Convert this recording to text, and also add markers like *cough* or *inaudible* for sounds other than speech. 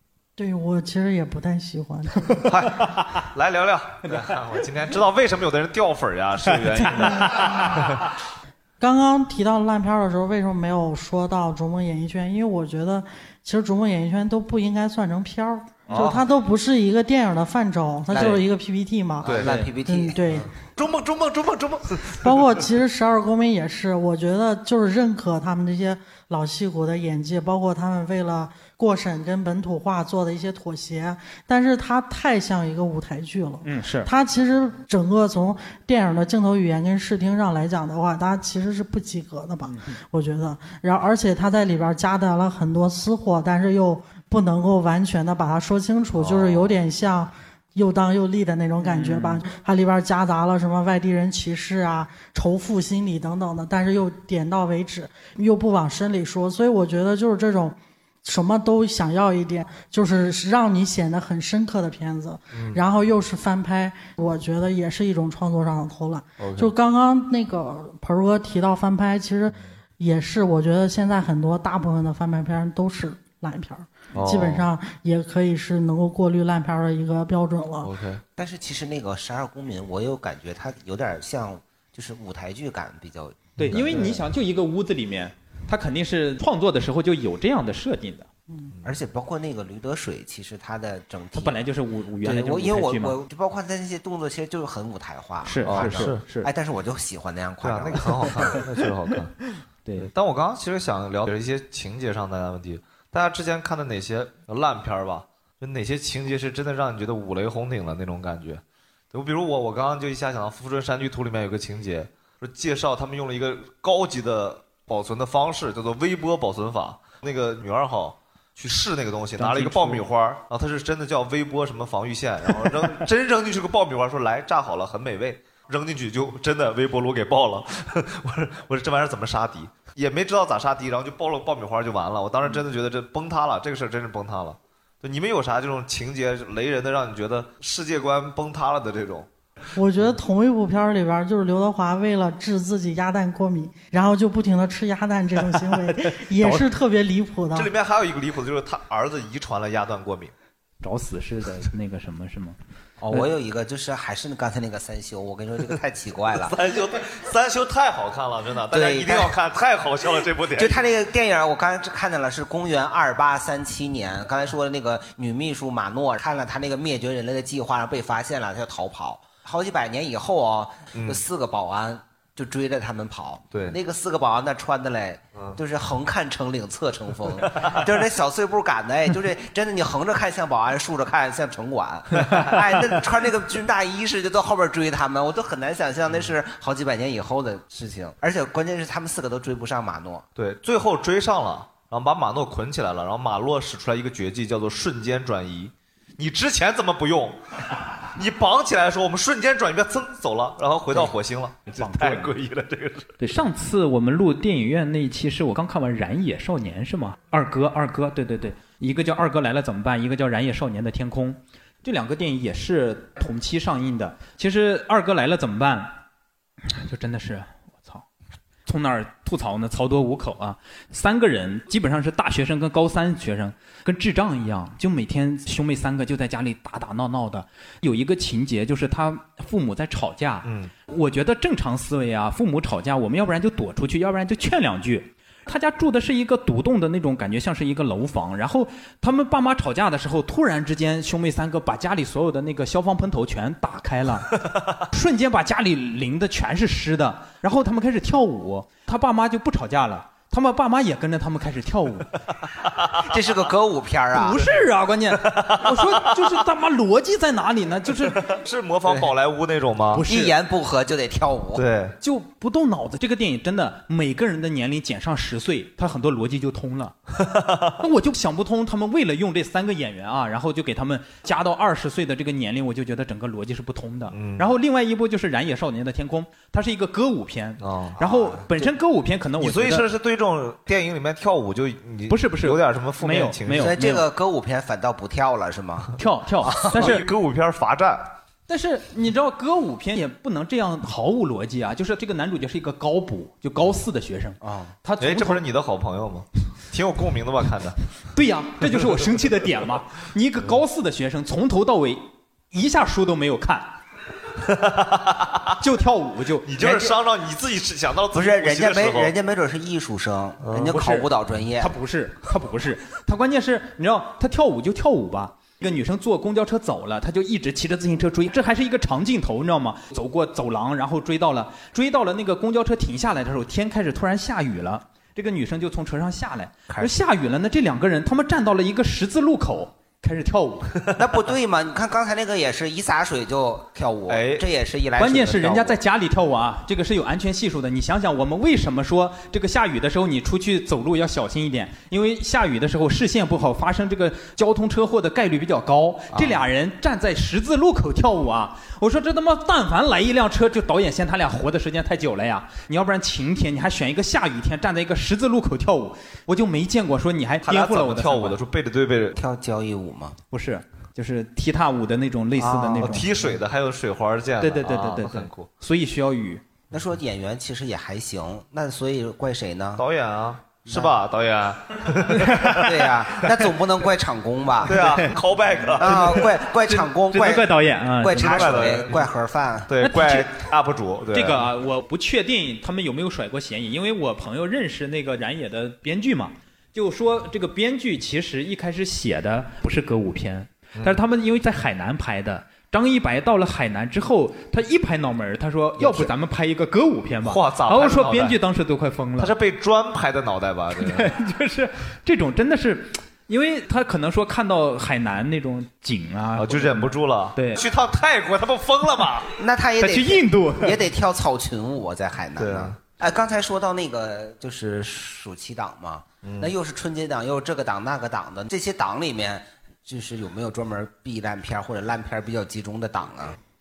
对我其实也不太喜欢。*laughs* 来聊聊。我今天知道为什么有的人掉粉儿呀，是有原因的。*laughs* 刚刚提到烂片儿的时候，为什么没有说到《逐梦演艺圈》？因为我觉得，其实《逐梦演艺圈》都不应该算成片儿，哦就它都不是一个电影的范畴，它就是一个 PPT 嘛。对烂嗯，PPT，对。逐梦，逐梦，逐梦，逐梦。*laughs* 包括其实《十二公民》也是，我觉得就是认可他们这些老戏骨的演技，包括他们为了过审跟本土化做的一些妥协，但是它太像一个舞台剧了。嗯，是。它其实整个从电影的镜头语言跟视听上来讲的话，它其实是不及格的吧？我觉得。然后，而且它在里边夹杂了很多私货，但是又不能够完全的把它说清楚，就是有点像。又当又立的那种感觉吧，它里边夹杂了什么外地人歧视啊、仇富心理等等的，但是又点到为止，又不往深里说，所以我觉得就是这种什么都想要一点，就是让你显得很深刻的片子，然后又是翻拍，我觉得也是一种创作上的偷懒。就刚刚那个盆儿哥提到翻拍，其实也是我觉得现在很多大部分的翻拍片都是烂片儿。哦基本上也可以是能够过滤烂片儿的一个标准了。OK，但是其实那个《十二公民》，我有感觉它有点像，就是舞台剧感比较。对，因为你想，就一个屋子里面，他肯定是创作的时候就有这样的设定的。而且包括那个驴得水，其实他的整体，它本来就是舞舞原来就是对我，因为我舞台剧嘛。我就包括它那些动作，其实就是很舞台化，是是是是哎，但是我就喜欢那样夸对啊，张。那个很好看，那确实好看。*laughs* 对，但我刚刚其实想聊一些情节上的问题。大家之前看的哪些烂片儿吧？就哪些情节是真的让你觉得五雷轰顶的那种感觉？就比如我，我刚刚就一下想到《富春山居图》里面有个情节，说介绍他们用了一个高级的保存的方式，叫做微波保存法。那个女二号去试那个东西，拿了一个爆米花，然后它是真的叫微波什么防御线，*laughs* 然后扔真扔进去个爆米花，说来炸好了，很美味。扔进去就真的微波炉给爆了，*laughs* 我说我说这玩意儿怎么杀敌？也没知道咋杀敌，然后就爆了爆米花就完了。我当时真的觉得这崩塌了，这个事儿真是崩塌了。就你们有啥这种情节雷人的，让你觉得世界观崩塌了的这种？我觉得同一部片儿里边，就是刘德华为了治自己鸭蛋过敏，然后就不停的吃鸭蛋这种行为，*laughs* 也是特别离谱的这。里面还有一个离谱的，就是他儿子遗传了鸭蛋过敏。找死似的那个什么是吗？哦，我有一个，就是还是刚才那个三修，我跟你说这个太奇怪了。*laughs* 三修三修太好看了，真的，大家一定要看，太好笑了这部电影。就他那个电影，我刚才看见了，是公元二八三七年。刚才说的那个女秘书马诺看了他那个灭绝人类的计划，然后被发现了，他要逃跑。好几百年以后哦，有四个保安就追着他们跑。对那个四个保安那穿的嘞，嗯就是横看成岭侧成峰，*laughs* 就是那小碎步赶的，哎，就是真的，你横着看像保安，竖着看像城管。*laughs* 哎，那穿那个军大衣似的，到后边追他们，我都很难想象那是好几百年以后的事情。而且关键是他们四个都追不上马诺。对，最后追上了，然后把马诺捆起来了，然后马诺使出来一个绝技，叫做瞬间转移。你之前怎么不用？你绑起来的时候，我们瞬间转移，噌走了，然后回到火星了。这太诡异了，这个是。对，上次我们录电影院那一期是我刚看完《燃野少年》是吗？二哥，二哥，对对对，一个叫《二哥来了怎么办》，一个叫《燃野少年的天空》，这两个电影也是同期上映的。其实《二哥来了怎么办》，就真的是从哪儿吐槽呢？槽多五口啊！三个人基本上是大学生跟高三学生，跟智障一样，就每天兄妹三个就在家里打打闹闹的。有一个情节就是他父母在吵架，嗯，我觉得正常思维啊，父母吵架，我们要不然就躲出去，要不然就劝两句。他家住的是一个独栋的那种感觉，像是一个楼房。然后他们爸妈吵架的时候，突然之间兄妹三个把家里所有的那个消防喷头全打开了，*laughs* 瞬间把家里淋的全是湿的。然后他们开始跳舞，他爸妈就不吵架了。他们爸妈也跟着他们开始跳舞，*laughs* 这是个歌舞片儿啊！不是啊，关键我说就是他妈逻辑在哪里呢？就是 *laughs* 是模仿宝莱坞那种吗？不是一言不合就得跳舞。对，就不动脑子。这个电影真的每个人的年龄减上十岁，他很多逻辑就通了。*laughs* 那我就想不通，他们为了用这三个演员啊，然后就给他们加到二十岁的这个年龄，我就觉得整个逻辑是不通的。嗯然后另外一部就是《燃野少年的天空》，它是一个歌舞片。哦然后本身歌舞片可能我你所以觉得是是对这种电影里面跳舞就你不是不是有点什么负面情绪？没有所以这个歌舞片反倒不跳了是吗？跳跳，*laughs* 但是 *laughs* 歌舞片罚站。但是你知道歌舞片也不能这样毫无逻辑啊！就是这个男主角是一个高补，就高四的学生啊，他哎，这不是你的好朋友吗？*laughs* 挺有共鸣的吧？看着。对呀，这就是我生气的点嘛！你一个高四的学生，从头到尾一下书都没有看，*laughs* 就跳舞就你就是伤到你自己是想到不是人家没人家没准是艺术生，人家考舞蹈专业。他不是，他不是，他关键是你知道，他跳舞就跳舞吧。一个女生坐公交车走了，他就一直骑着自行车追，这还是一个长镜头，你知道吗？走过走廊，然后追到了，追到了那个公交车停下来的时候，天开始突然下雨了，这个女生就从车上下来，而下雨了呢，这两个人他们站到了一个十字路口。开始跳舞，*laughs* 那不对吗？你看刚才那个也是一洒水就跳舞，哎，这也是一来。关键是人家在家里跳舞啊，这个是有安全系数的。你想想，我们为什么说这个下雨的时候你出去走路要小心一点？因为下雨的时候视线不好，发生这个交通车祸的概率比较高。这俩人站在十字路口跳舞啊，我说这他妈但凡来一辆车，就导演嫌他俩活的时间太久了呀。你要不然晴天，你还选一个下雨天站在一个十字路口跳舞，我就没见过说你还颠覆了我的跳舞的时候背着对背着跳交谊舞吗？不是。就是踢踏舞的那种类似的那种踢水的，还有水花溅，对对对对对，很酷。所以需要雨。那说演员其实也还行，那所以怪谁呢？导演啊，是吧？导演。*laughs* 对呀，那总不能怪场工吧？*laughs* 对啊，callback 啊，怪怪场工，怪怪导演啊，怪茶水，怪盒饭，对，怪 UP 主。对这个啊，我不确定他们有没有甩过嫌疑，因为我朋友认识那个燃野的编剧嘛，就说这个编剧其实一开始写的不是歌舞片。但是他们因为在海南拍的，张一白到了海南之后，他一拍脑门他说：“要不咱们拍一个歌舞片吧？”哇，咋？然后说编剧当时都快疯了。他是被砖拍的脑袋吧？对，*laughs* 就是这种真的是，因为他可能说看到海南那种景啊，就忍不住了。对，去趟泰国，他不疯了吗？那他也得去印度，也得跳草裙舞在海南。对啊。哎，刚才说到那个就是暑期档嘛，那又是春节档，又是这个档那个档的，这些档里面。就是有没有专门避烂片或者烂片比较集中的档啊？